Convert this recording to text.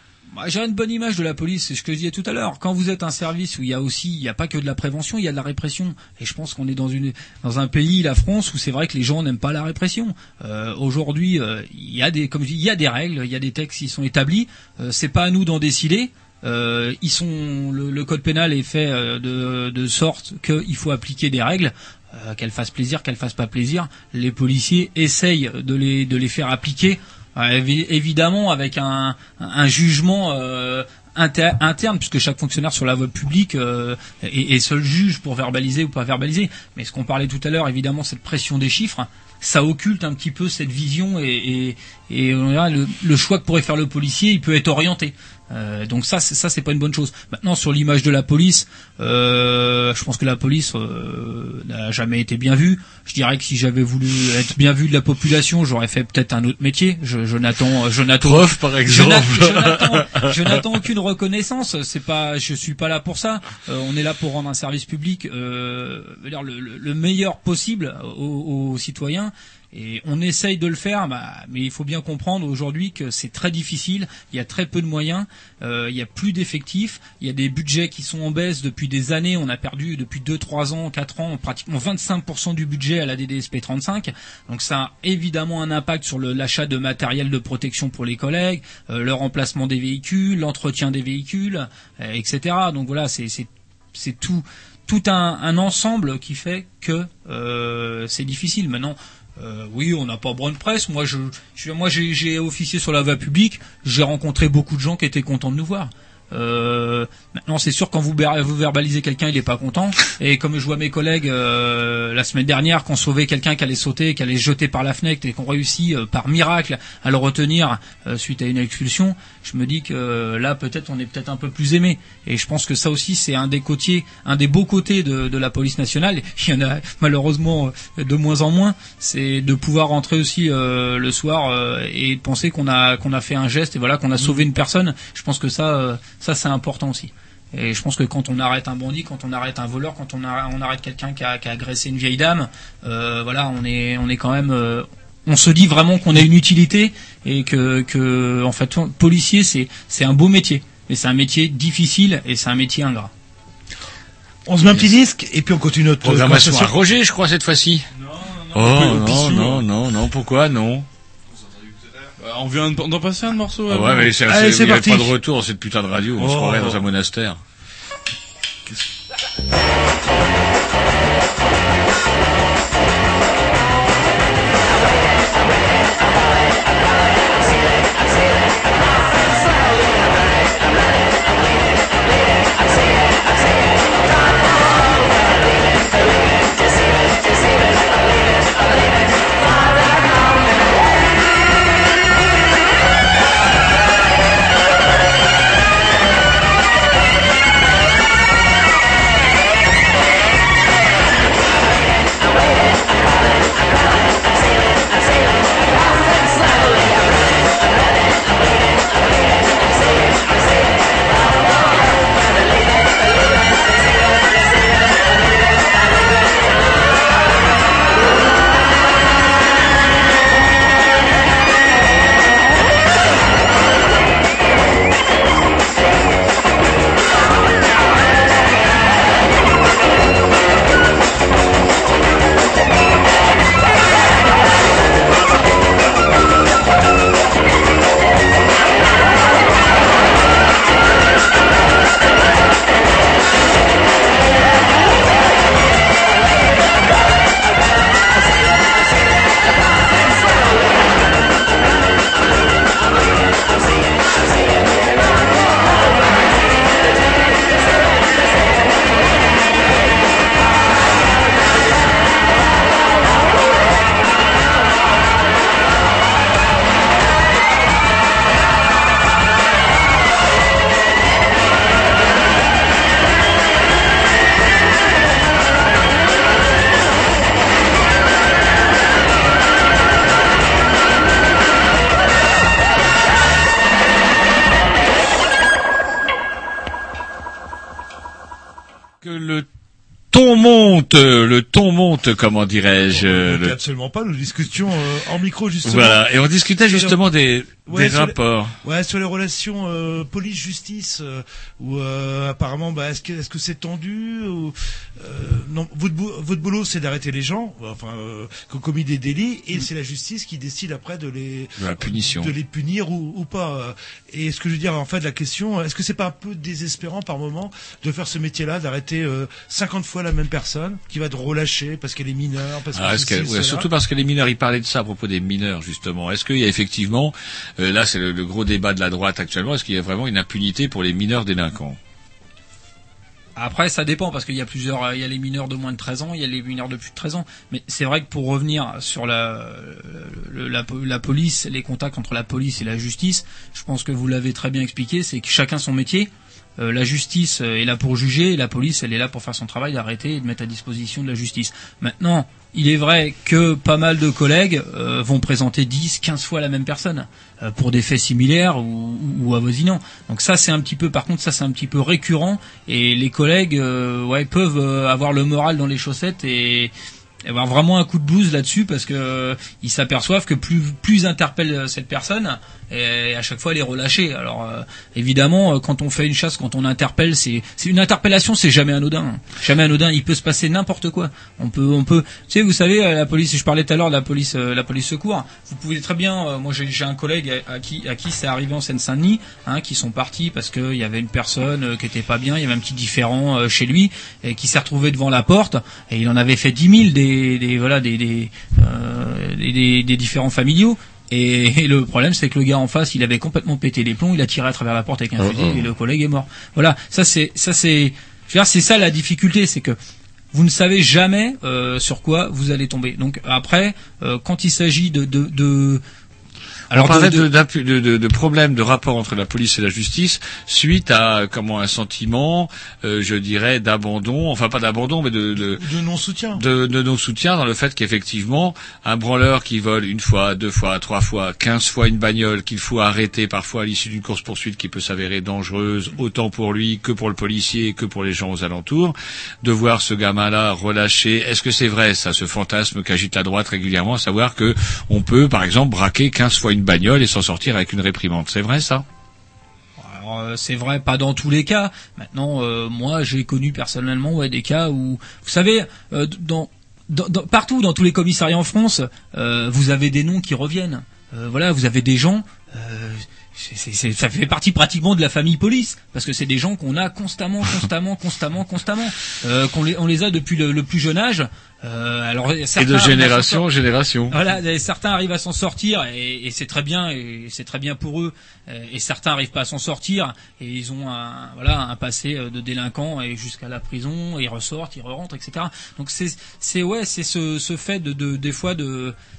J'ai une bonne image de la police, c'est ce que je disais tout à l'heure. Quand vous êtes un service où il y a aussi, il n'y a pas que de la prévention, il y a de la répression. Et je pense qu'on est dans une dans un pays, la France, où c'est vrai que les gens n'aiment pas la répression. Euh, Aujourd'hui, euh, il y a des, comme je dis, il y a des règles, il y a des textes qui sont établis. Euh, c'est pas à nous d'en décider. Euh, ils sont, le, code pénal est fait de, de sorte qu'il faut appliquer des règles. Qu'elles fassent plaisir, qu'elles fassent pas plaisir, les policiers essayent de les de les faire appliquer évidemment avec un, jugement euh, inter- interne, puisque chaque fonctionnaire sur la voie publique euh, est, seul juge pour verbaliser ou pas verbaliser. Mais ce qu'on parlait tout à l'heure, évidemment, cette pression des chiffres, ça occulte un petit peu cette vision et, et, on le, le choix que pourrait faire le policier, il peut être orienté. Euh, donc ça, c'est- ça c'est pas une bonne chose. Maintenant sur l'image de la police, euh, je pense que la police euh, n'a jamais été bien vue. Je dirais que si j'avais voulu être bien vu de la population, j'aurais fait peut-être un autre métier. Je, je n'attends, je n'attends, Prof, par exemple. je n'attends- aucune reconnaissance. C'est pas, je suis pas là pour ça. Euh, on est là pour rendre un service public, euh, le, le- le meilleur possible aux, aux citoyens. Et on essaye de le faire, bah, mais il faut bien comprendre aujourd'hui que c'est très difficile. Il y a très peu de moyens, euh, il y a plus d'effectifs, il y a des budgets qui sont en baisse depuis des années. On a perdu depuis 2, 3 ans, 4 ans, pratiquement 25% du budget à la DDSP 35. Donc ça a évidemment un impact sur l'achat de matériel de protection pour les collègues, euh, le remplacement des véhicules, l'entretien des véhicules, euh, etc. Donc voilà, c'est tout tout un, un ensemble qui fait que euh, c'est difficile. Maintenant, euh, oui, on n'a pas bonne presse. Moi, je, moi, j'ai officié sur la voie publique. J'ai rencontré beaucoup de gens qui étaient contents de nous voir. Euh, maintenant, c'est sûr quand vous, verbalisez quelqu'un, il n'est pas content. Et comme je vois mes collègues euh, la semaine dernière, qu'on sauvait quelqu'un qui allait sauter, qui allait jeter par la fenêtre, et qu'on réussit par miracle à le retenir suite à une expulsion, je me dis que là, peut-être, on est peut-être un peu plus aimé. Et je pense que ça aussi, c'est un des côtés, un des beaux côtés de, de la police nationale. Il y en a malheureusement euh, de moins en moins. C'est de pouvoir rentrer aussi euh, le soir euh, et de penser qu'on a qu'on a fait un geste et voilà qu'on a sauvé une personne. Je pense que ça, euh, ça c'est important aussi. Et je pense que quand on arrête un bandit, quand on arrête un voleur, quand on arrête, on arrête quelqu'un qui a, qui a agressé une vieille dame, euh, voilà, on est, on est quand même, euh, on se dit vraiment qu'on a une utilité et que, que en fait, policier c'est, c'est un beau métier, mais c'est un métier difficile et c'est un métier ingrat. On se met un petit disque et puis on continue notre Programmation à. Roger, je crois, cette fois-ci. Oh, non, non, non, non, pourquoi non Bah, on vient d'en passer un morceau. Ah avant. Ouais, mais c'est, Allez, c'est- pas de retour dans cette putain de radio, on se Oh. croirait dans un monastère. Que monte, le ton monte, comment dirais-je. euh, le- absolument pas, nous discutions euh, en micro justement. Voilà, et on discutait justement des, Ouais, des les- rapports. Ouais, sur les relations euh, police-justice, euh, où euh, apparemment, bah, est-ce que est-ce que c'est tendu ou, euh, Non, votre, bou- votre boulot, c'est d'arrêter les gens, enfin, euh, qui ont commis des délits, et c'est la justice qui décide après de les De la punition. de les punir ou, ou pas. euh. Et ce que je veux dire, en fait, la question, est-ce que c'est pas un peu désespérant par moment de faire ce métier-là, d'arrêter euh, 50 fois la même personne qui va te relâcher parce qu'elle est mineure, parce que Ah, que- ouais, cela. surtout parce que les mineurs, ils parlaient de ça à propos des mineurs justement. Est-ce qu'il y a effectivement, euh, là c'est le, le gros débat de la droite actuellement, est-ce qu'il y a vraiment une impunité pour les mineurs délinquants? Après, ça dépend parce qu'il y a plusieurs, euh, il y a les mineurs de moins de 13 ans, il y a les mineurs de plus de 13 ans. Mais c'est vrai que pour revenir sur la, po- la police, les contacts entre la police et la justice, je pense que vous l'avez très bien expliqué, c'est que chacun son métier. Euh, la justice euh, est là pour juger et la police, elle est là pour faire son travail, d'arrêter et de mettre à disposition de la justice. Maintenant, il est vrai que pas mal de collègues euh, vont présenter 10, 15 fois la même personne euh, pour des faits similaires ou, ou avoisinants. Donc ça, c'est un petit peu, par contre, ça c'est un petit peu récurrent et les collègues, euh, ouais, peuvent euh, avoir le moral dans les chaussettes et avoir vraiment un coup de blues là-dessus parce que ils s'aperçoivent que plus plus interpellent cette personne et à chaque fois elle est relâchée. Alors euh, évidemment euh, quand on fait une chasse, quand on interpelle, c'est une interpellation, c'est jamais anodin. Jamais anodin, il peut se passer n'importe quoi. On peut on peut tu sais vous savez euh, la police, je parlais tout à l'heure de la police euh, la police secours. Vous pouvez très bien euh, moi j'ai un collègue à, qui à qui c'est arrivé en Seine-Saint-Denis hein, qui sont partis parce qu'il y avait une personne qui était pas bien, il y avait un petit différent chez lui et qui s'est retrouvé devant la porte et il en avait fait 10 000 des, des voilà des des, euh, des- des différents familiaux et, et le problème c'est que le gars en face il avait complètement pété les plombs il a tiré à travers la porte avec un fusil et le collègue est mort. Voilà ça c'est ça c'est je veux dire c'est ça la difficulté c'est que vous ne savez jamais euh, sur quoi vous allez tomber. Donc après euh, quand il s'agit de de, de Alors, on parlait de- de, de, de, problèmes de rapport entre la police et la justice suite à comment un sentiment, euh, je dirais, d'abandon, enfin pas d'abandon, mais de, de, de non-soutien. de, soutiens dans le fait qu'effectivement, un branleur qui vole une fois, deux fois, trois fois, quinze fois une bagnole qu'il faut arrêter parfois à l'issue d'une course-poursuite qui peut s'avérer dangereuse, autant pour lui que pour le policier, que pour les gens aux alentours, de voir ce gamin-là relâché. Est-ce que c'est vrai, ça, ce fantasme qu'agite la droite régulièrement, à savoir que on peut, par exemple, braquer quinze fois une bagnole et s'en sortir avec une réprimande C'est vrai, ça? Euh, c'est vrai, pas dans tous les cas. Maintenant, euh, moi, j'ai connu personnellement des cas où, vous savez, euh, dans, partout dans tous les commissariats en France, vous avez des noms qui reviennent. Voilà, vous avez des gens. Euh, c'est- c'est- c'est- ça fait partie pratiquement de la famille police parce que c'est des gens qu'on a constamment, constamment, constamment, constamment, euh, qu'on les, on les a depuis le, le plus jeune âge. Euh, alors Et de génération en génération. voilà, certains arrivent à s'en sortir et, et c'est très bien et c'est très bien pour eux. Euh, Et certains arrivent pas à s'en sortir et ils ont un voilà un passé euh, de délinquant et jusqu'à la prison, et ils ressortent, ils rentrent, etc. Donc c'est c'est ouais c'est ce, ce fait de, de des fois de